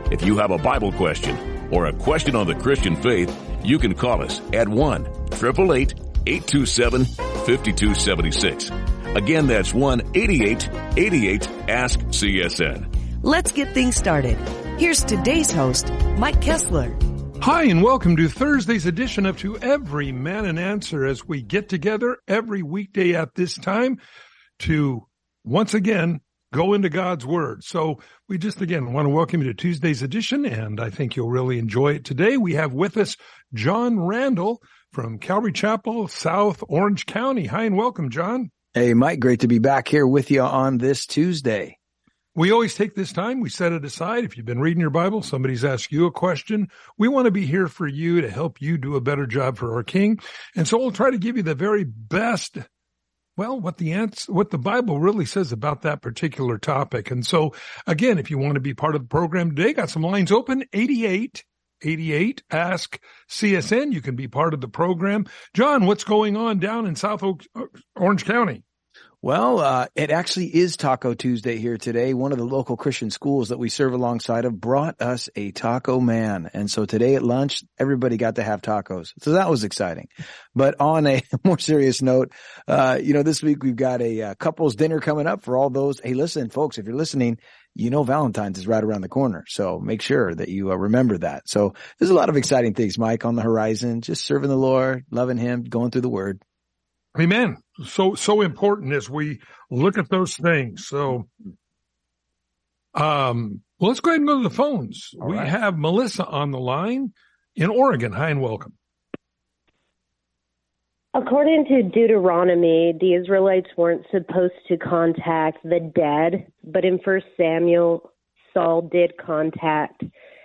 If you have a Bible question or a question on the Christian faith, you can call us at 1 888 827 5276. Again, that's 1 88 Ask CSN. Let's get things started. Here's today's host, Mike Kessler. Hi, and welcome to Thursday's edition of To Every Man an Answer as we get together every weekday at this time to once again go into God's Word. So we just again want to welcome you to Tuesday's edition, and I think you'll really enjoy it today. We have with us John Randall from Calvary Chapel, South Orange County. Hi, and welcome, John. Hey, Mike, great to be back here with you on this Tuesday. We always take this time. We set it aside. If you've been reading your Bible, somebody's asked you a question. We want to be here for you to help you do a better job for our King. And so we'll try to give you the very best well, what the answer, what the Bible really says about that particular topic. And so again, if you want to be part of the program today, got some lines open, 88 88 ask CSN. You can be part of the program. John, what's going on down in South uh, Orange County? Well, uh, it actually is Taco Tuesday here today. One of the local Christian schools that we serve alongside of brought us a taco man. And so today at lunch, everybody got to have tacos. So that was exciting. But on a more serious note, uh, you know, this week we've got a, uh, couples dinner coming up for all those. Hey, listen, folks, if you're listening, you know Valentine's is right around the corner. So make sure that you uh, remember that. So there's a lot of exciting things, Mike, on the horizon, just serving the Lord, loving him, going through the word. Amen. So, so important as we look at those things. So, um, well, let's go ahead and go to the phones. All we right. have Melissa on the line in Oregon. Hi and welcome. According to Deuteronomy, the Israelites weren't supposed to contact the dead, but in First Samuel, Saul did contact